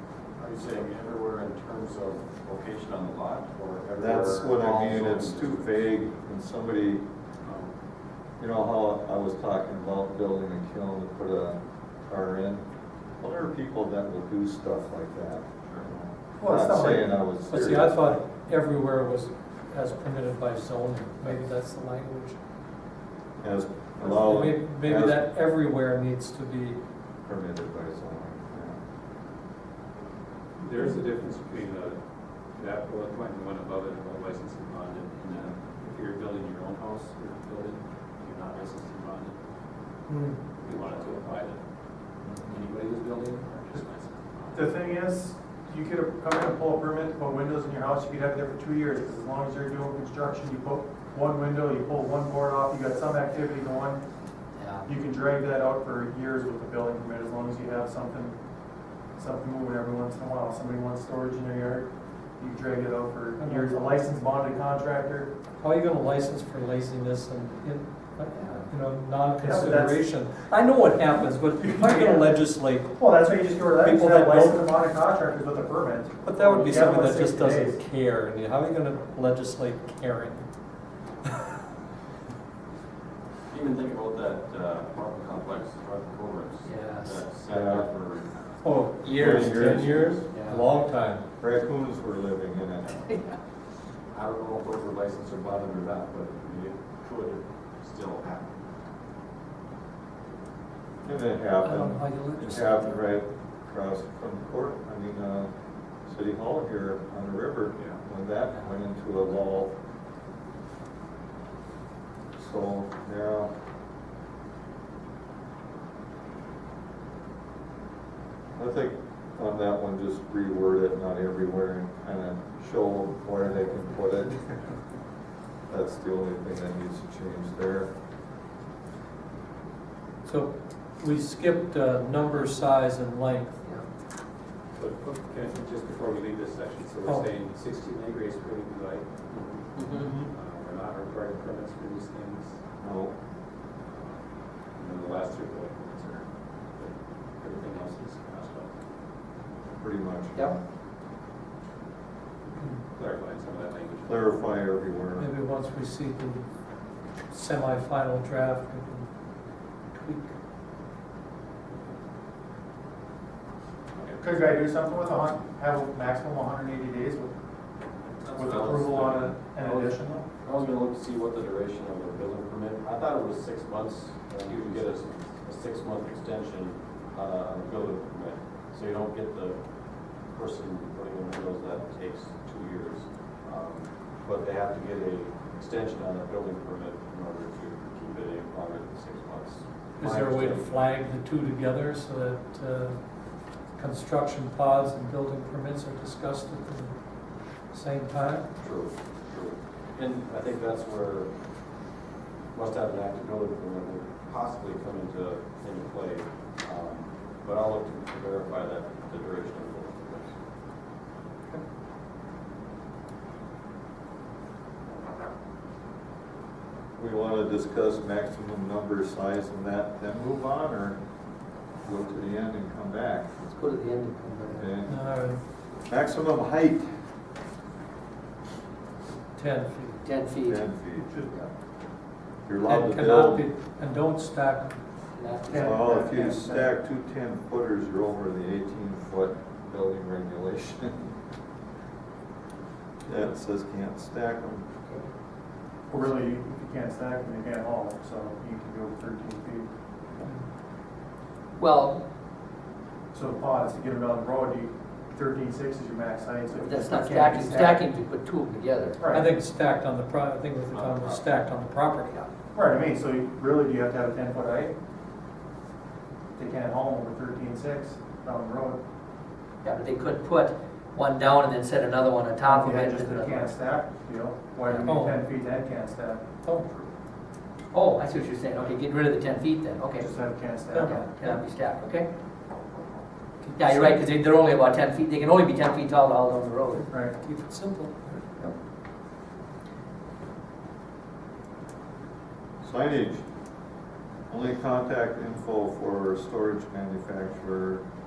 terms of location on the lot or everywhere? That's what I mean, also? it's too vague, and somebody, Um, you know how I was talking about building a kiln to put a car in? Well, there are people that will do stuff like that. Well, Not it's not like- saying I was. But see, I thought everywhere was as permitted by zoning, maybe that's the language. As allowed. Maybe maybe as that everywhere needs to be, Permitted by zoning, There is a difference between uh, that bullet point and the one above it about licensed and bonded. And uh, if you're building your own house, you're building, you're not licensed and bonded. hmm, We wanted to apply to anybody who's building or just licensed. and bonded. The thing is, you could come in and pull a permit to put windows in your house, you could have it there for two years, because as long as you're doing construction, you put one window, you pull one board off, you got some activity going, Yeah, you can drag that out for years with a building permit, as long as you have something, something moving every once in a while, somebody wants storage in their yard, you can drag it out for years, a licensed bonded contractor, how are you gonna license for laziness and, in- you know, that's- non-consideration? I know what happens, but you're not gonna legislate, well, that's why you just go to that, People you have that don't- licensed bonded contractors with a permit. but that would be You have something one that just 60 doesn't days. care, and how are you gonna legislate caring? Even think about that uh, apartment complex, North Cobras. Yes. That's set up for, Oh, Years. Ten years, Yeah. long time. yeah. Raccoons were living in it. I don't know if those were licensed or bonded or not, but it could still happen. And it I don't know how happened, you it legislate. happened right across from court, I mean, uh, City Hall here on the river. Yeah. When that went into a lull. So, yeah. I think on that one, just reword it, not everywhere, and kind of show where they can put it. That's the only thing that needs to change there. So we skipped uh, number, size, and length. But okay, just before we leave this section, so Oh. we're saying sixteen acre is pretty good, like, uh, Mm-hmm. we're not requiring permits for these things. No, And then the last three bullet points are, but everything else is uh, crossed out. pretty much. Yep. Mm. Clarifying some of that language. Clarify everywhere. Maybe once we see the semifinal draft, we can tweak. Could I do something with a hun, have a maximum one hundred and eighty days with, with approval on a- an addition? I was gonna look to see what the duration of the building permit, I thought it was six months, and you could get a, s- a six-month extension, uh, on the building permit. So you don't get the person putting in windows that takes two years. Um, But they have to get a extension on that building permit in order to keep it in longer than six months. Is there a way to flag the two together so that uh, construction pods and building permits are discussed at the same time? True, true. And I think that's where must have an active building permit would possibly come into, into play. Um, But I'll look to verify that, the duration of the building permit. We want to discuss maximum number, size, and that, then move on, or go to the end and come back? Let's go to the end and come back. Okay. Uh, Maximum height, Ten feet. Ten feet. ten feet. You're allowed And to build, cannot be, and don't stack, Not- Yeah. well, if you stack two ten footers, you're over the eighteen foot building regulation. Yeah, it says can't stack them. Well, Really, you you can't stack them, you can't haul them, so you can go thirteen feet. Well, So the pods, to get them down the road, you, thirteen six is your max height, so. that's not it can't be stacking, stacking, you put two of them together. I Right, think stacked on the pro, I think what they're talking Uh-huh. about, stacked on the property. right, I mean, so you- really, do you have to have a ten foot height? They can't haul them over thirteen six down the road. Yeah, but they could put one down and then set another one on top of Yeah, it. just and they another can't one. stack, you know, why do you Oh. need ten feet and can't stack? Oh, Oh, I see what you're saying, okay, get rid of the ten feet then, okay. Just have can't stack. Yeah. Yeah, Cannot be stacked, okay? Yeah, you're right, because they're only about ten feet, they can only be ten feet tall all down the road. Right, Keep it simple. Signage, only contact info for storage manufacturer,